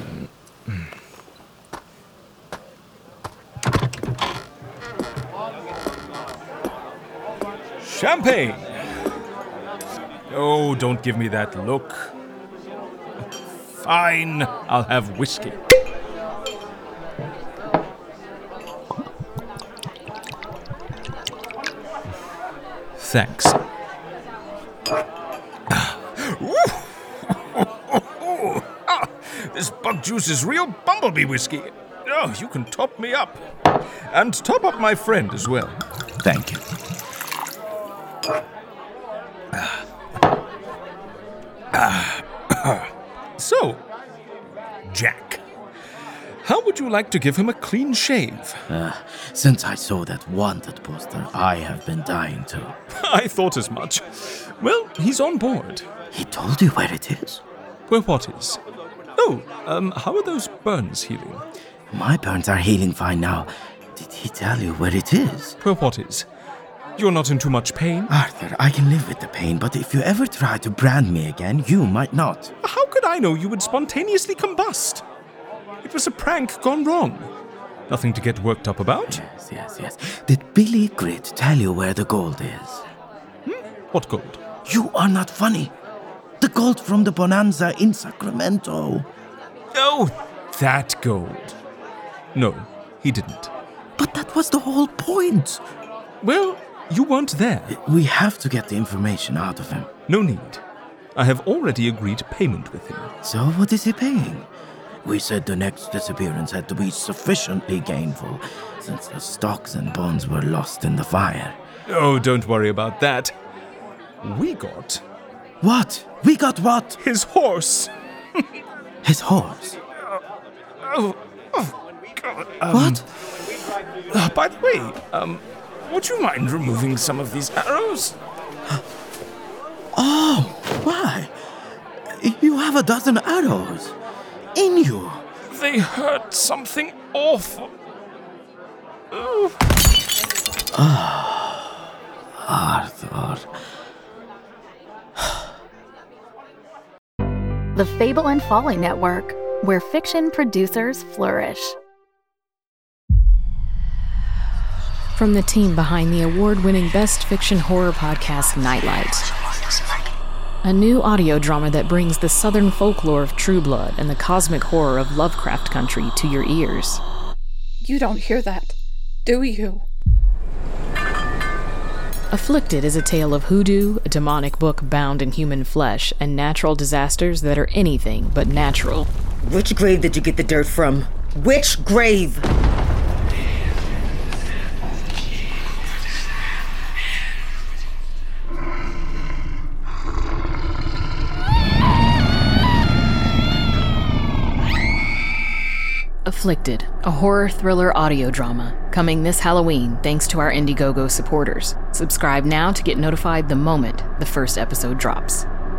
Champagne! Oh, don't give me that look. Fine, I'll have whiskey. Thanks. Ah, this bug juice is real bumblebee whiskey. Oh, you can top me up. And top up my friend as well. Thank you. So, Jack, how would you like to give him a clean shave? Uh, since I saw that wanted poster, I have been dying to. I thought as much. Well, he's on board. He told you where it is? Where what is? Oh, um, how are those burns healing? My burns are healing fine now. Did he tell you where it is? Where what is? You're not in too much pain? Arthur, I can live with the pain, but if you ever try to brand me again, you might not. How could I know you would spontaneously combust? It was a prank gone wrong. Nothing to get worked up about. Yes, yes, yes. Did Billy Grit tell you where the gold is? Hmm? What gold? You are not funny. The gold from the Bonanza in Sacramento. Oh, that gold. No, he didn't. But that was the whole point. Well, you weren't there. We have to get the information out of him. No need. I have already agreed payment with him. So, what is he paying? We said the next disappearance had to be sufficiently gainful, since the stocks and bonds were lost in the fire. Oh, don't worry about that. We got. What? We got what? His horse. His horse? Oh, oh God. Um, what? Uh, by the way, um, would you mind removing some of these arrows? Oh, why? You have a dozen arrows in you. They hurt something awful. Ah, Arthur. The Fable and Folly Network, where fiction producers flourish. From the team behind the award winning best fiction horror podcast, Nightlight. A new audio drama that brings the southern folklore of True Blood and the cosmic horror of Lovecraft Country to your ears. You don't hear that, do you? Afflicted is a tale of hoodoo, a demonic book bound in human flesh, and natural disasters that are anything but natural. Which grave did you get the dirt from? Which grave? Afflicted, a horror thriller audio drama, coming this Halloween thanks to our Indiegogo supporters. Subscribe now to get notified the moment the first episode drops.